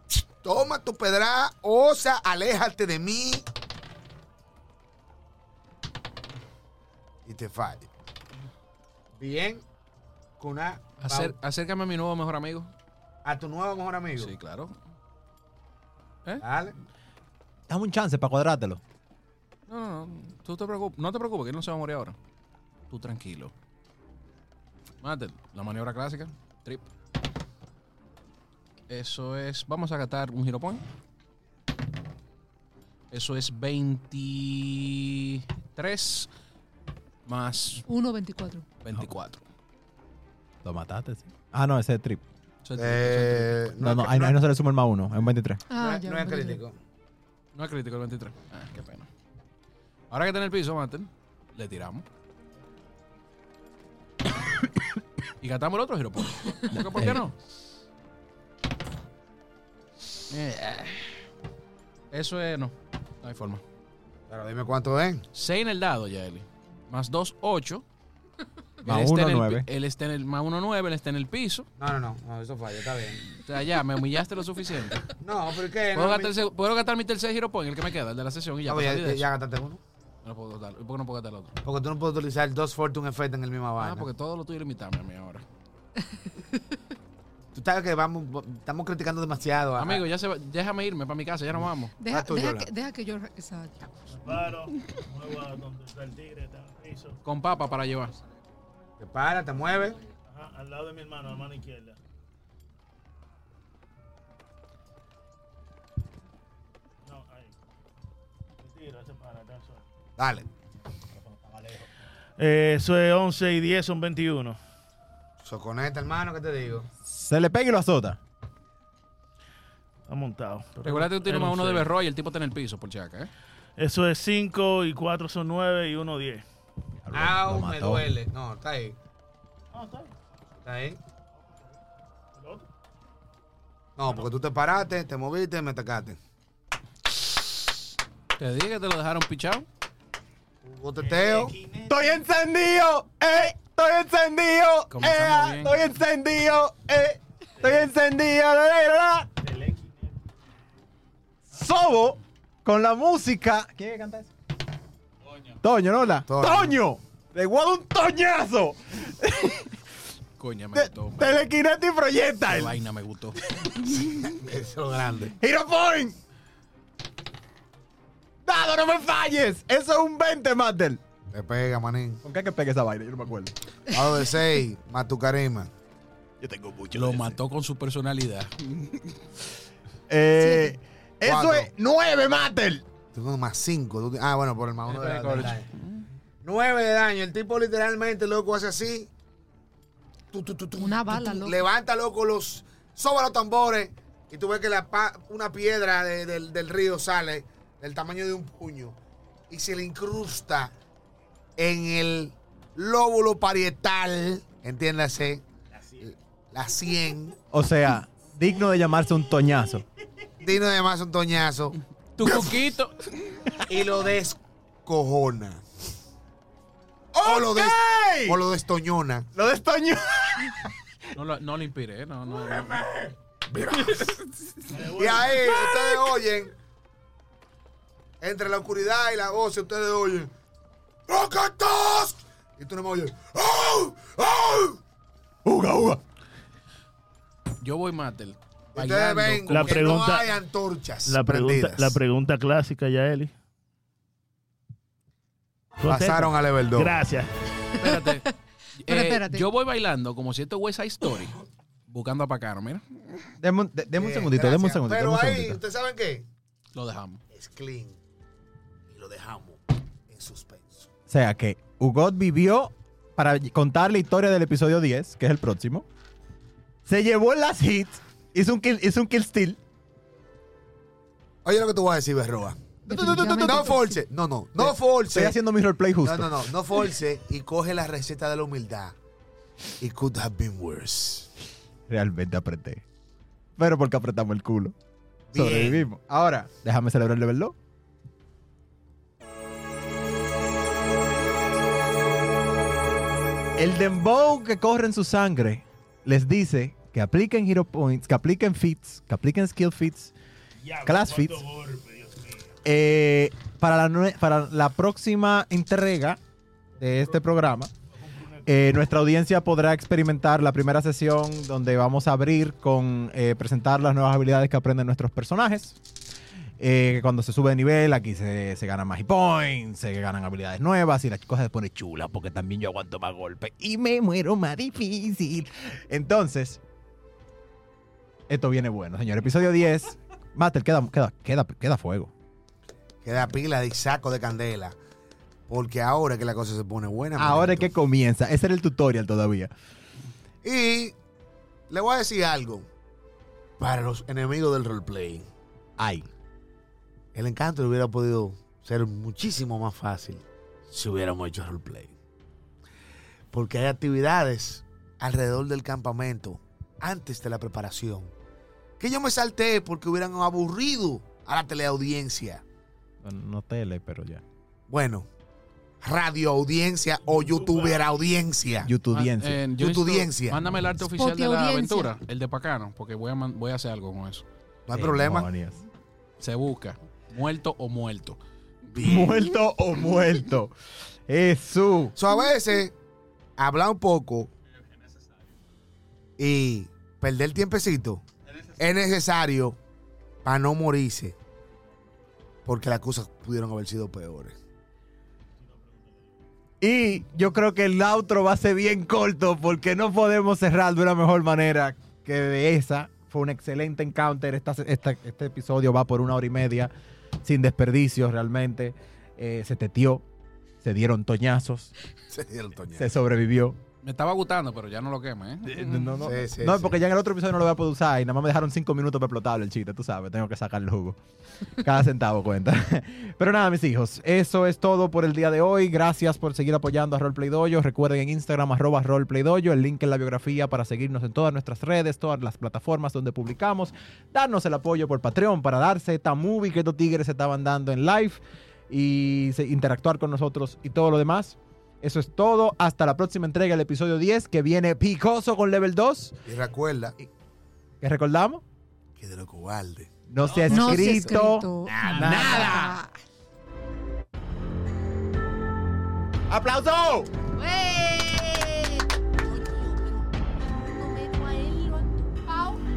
Toma tu pedra, osa, aléjate de mí. Y te fallo. Bien. Con una. Acer- acércame a mi nuevo mejor amigo. A tu nuevo mejor amigo. Sí, claro. Dale. Dame un chance para cuadrártelo. No, no, no. Tú te preocup- no te preocupes, que él no se va a morir ahora. Tú tranquilo. Mate, la maniobra clásica. Trip. Eso es. Vamos a gastar un hero point. Eso es 23 más 1.24. 24. Lo mataste, sí. Ah, no, ese es trip. Eso es- Eh, No, no, es- ahí no, ahí no se le suma el más uno, es un 23. no Ah, es- ya. no es 23. crítico. No es crítico el 23. Ah, qué pena. Ahora que está en el piso, Maten, le tiramos. y gastamos el otro giro. pues. Porque, ¿Por qué no? Eh, Eso es. No, no hay forma. Pero dime cuánto es. 6 en el dado, Yaeli. Más 2, 8. Más uno, nueve. Él está en el más 1, 9. Él está en el piso. No, no, no, no, eso falla, está bien. O sea, ya, me humillaste lo suficiente. No, pero ¿y ¿qué? ¿Puedo, No, gastar, el seg- puedo gastar mi tercer giro point, el que me queda, el de la sesión, y ya. Ah, para pues ya, salir de ya- eso. ya gastaste uno. No puedo gastar, ¿por qué no puedo gastar el otro? Porque tú no puedes utilizar dos Fortune Effect en el mismo Ah, vaina. porque todo lo tuyo es limitable a mí ahora. Tú sabes que vamos, estamos criticando demasiado. ah. a- Amigo, ya se va- déjame irme para mi casa, ya nos vamos. Deja, Ah, tú, deja Yola. que, deja que yo. Exacto. Paro, muevo a donde está el tigre, está en el piso. Con papa para llevar. Te para, te mueve. Ajá, al lado de mi hermano, a la mano izquierda. No, ahí. Me tiro, se para, está solo. Dale. Eh, Eso es 11 y 10 son 21. So, conecta, hermano, ¿qué te digo? Se le pega y lo azota. Está montado. Pero Recuerda que tú tienes era más un uno de seis. Berroy y el tipo está en el piso, por chaca, ¿eh? Eso es 5 y 4 son 9 y 1 10. Lo- Ah, lo me mató. duele. No, está ahí. Ah, está bien. Está ahí. El otro. No, porque tú te paraste, te moviste, me atacaste. Te dije que te lo dejaron pichado. Hubo teteo. ¡Estoy encendido! ¡Eh! ¡Estoy encendido! Comenzamos ¡Eh! bien. ¡Estoy encendido! ¡Eh! ¡Estoy encendido! la, la, la, la. Sobo con la música. ¿Quién canta eso? Toño. Toño, ¿no? La? Toño. ¡Toño! ¡Le guardo un toñazo! Coña, Eh, me Te- gustó. man. Telequineto y Qué proyectile. vaina me gustó. Eso es grande. ¡Hero Point! ¡Dado, no me falles! Eso es un 20, Mandel. Te pega, manín. ¿Con qué es que pega esa vaina? Yo no me acuerdo. Dado de 6, más tu carima. Yo tengo mucho. Lo mató con su personalidad. Eh, eso Cuatro. es 9, Mandel. Tengo más 5. Ah, bueno, por el más uno de Espera, daño. coach. 9 de daño. El tipo literalmente, loco, hace así. Tu, tu, tu, tu, Una tu, bala, tu. loco. Levanta, loco, los. Soba los tambores. Y tú ves que la pa- una piedra de- del, del río sale del tamaño de un puño. Y se le incrusta en el lóbulo parietal. Entiéndase. La 100. O sea, digno de llamarse un toñazo. Dino además un toñazo. Tu coquito. Y lo descojona. O lo, des- o lo destoñona. Lo destoñó. No lo, no lo inspiré, no, no. Y ahí ustedes oyen, entre la oscuridad y la voz, ustedes oyen, ¡Roquetos! Y tú no me oyes, ¡Oh! ¡Oh! Uga, uga. Yo voy, Matel. Ustedes ven bailando. La que no pregunta- hay antorchas. La pregunta, prendidas. la pregunta clásica, Yaeli. Pasaron a level 2. Gracias. Espérate. Pero Eh, espérate. Yo voy bailando como si esto es West Side Story. Buscando a Pacano, mira. Deme un, de- deme un segundito, deme un segundito. Pero deme un ahí, segundito. ¿ustedes saben qué? Lo dejamos. Es clean. Y lo dejamos en suspenso. O sea que Hugot vivió para contar la historia del episodio 10, que es el próximo. Se llevó las hits, hizo un kill, hizo un kill steal. Oye lo que tú vas a decir, Berroa. No, no, no, no, Definitivamente no que force. No, no. No Estoy force. haciendo mi roleplay justo. No, no, no. No force y coge la receta de la humildad. It could have been worse. Realmente apreté. Pero porque apretamos el culo. Bien. Sobrevivimos. Ahora, déjame celebrar el level 2. El dembow que corre en su sangre les dice que apliquen hero points, que apliquen fits, que apliquen skill fits Class cuánto Fits. Eh, para, la, nue- para la próxima entrega de este programa, eh, nuestra audiencia podrá experimentar la primera sesión donde vamos a abrir con eh, presentar las nuevas habilidades que aprenden nuestros personajes. Eh, que cuando se sube de nivel, aquí se, se ganan más hit points, se ganan habilidades nuevas y la cosa se pone chula porque también yo aguanto más golpes y me muero más difícil. Entonces, esto viene bueno, señor. Episodio 10. Master, queda, queda, queda, queda fuego. Queda pila de saco de candela. Porque ahora es que la cosa se pone buena. Ahora es que manito. comienza. Ese era el tutorial todavía. Y le voy a decir algo. Para los enemigos del roleplay, Ay. el encanto le hubiera podido ser muchísimo más fácil si hubiéramos hecho roleplay. Porque hay actividades alrededor del campamento, antes de la preparación, que yo me salté porque hubieran aburrido a la teleaudiencia. Bueno, no tele, pero ya. Bueno, radio audiencia o youtuber audiencia. YouTube Ah, audiencia. eh, yo Tu necesito- audiencia. Mándame el arte oficial de la Spotiaudiencia. aventura, el de Pacano, porque voy a, man- voy a hacer algo con eso. No hay problema. Eh, Demonios. Se busca. Muerto o muerto. Muerto o muerto. Jesús. So, a veces, hablar un poco y perder tiempecito es necesario para no morirse. Porque las cosas pudieron haber sido peores. Y yo creo que el outro va a ser bien corto porque no podemos cerrar de una mejor manera que de esa. Fue un excelente encounter. Esta- esta- este episodio va por una hora y media sin desperdicios realmente. Eh, se tetió, se dieron toñazos, Se dieron toña. se sobrevivió. Me estaba gustando, pero ya no lo quema, ¿eh? Eh, No, no, no. Sí, sí, No, sí. porque ya en el otro episodio no lo voy a poder usar y nada más me dejaron cinco minutos para explotarlo el chiste, tú sabes, tengo que sacar el jugo. Cada centavo cuenta. Pero nada, mis hijos, eso es todo por el día de hoy. Gracias por seguir apoyando a Roleplay Dojo. Recuerden en Instagram arroba Roleplay Dojo, el link en la biografía para seguirnos en todas nuestras redes, todas las plataformas donde publicamos. Darnos el apoyo por Patreon para darse esta movie que estos tigres estaban dando en live y se- interactuar con nosotros y todo lo demás. Eso es todo. Hasta la próxima entrega, el episodio 10, que viene picoso con level 2. Y recuerda que recordamos? que de lo cobarde. No se ha No se ha escrito. escrito ¡Aplauso! ¡Wey!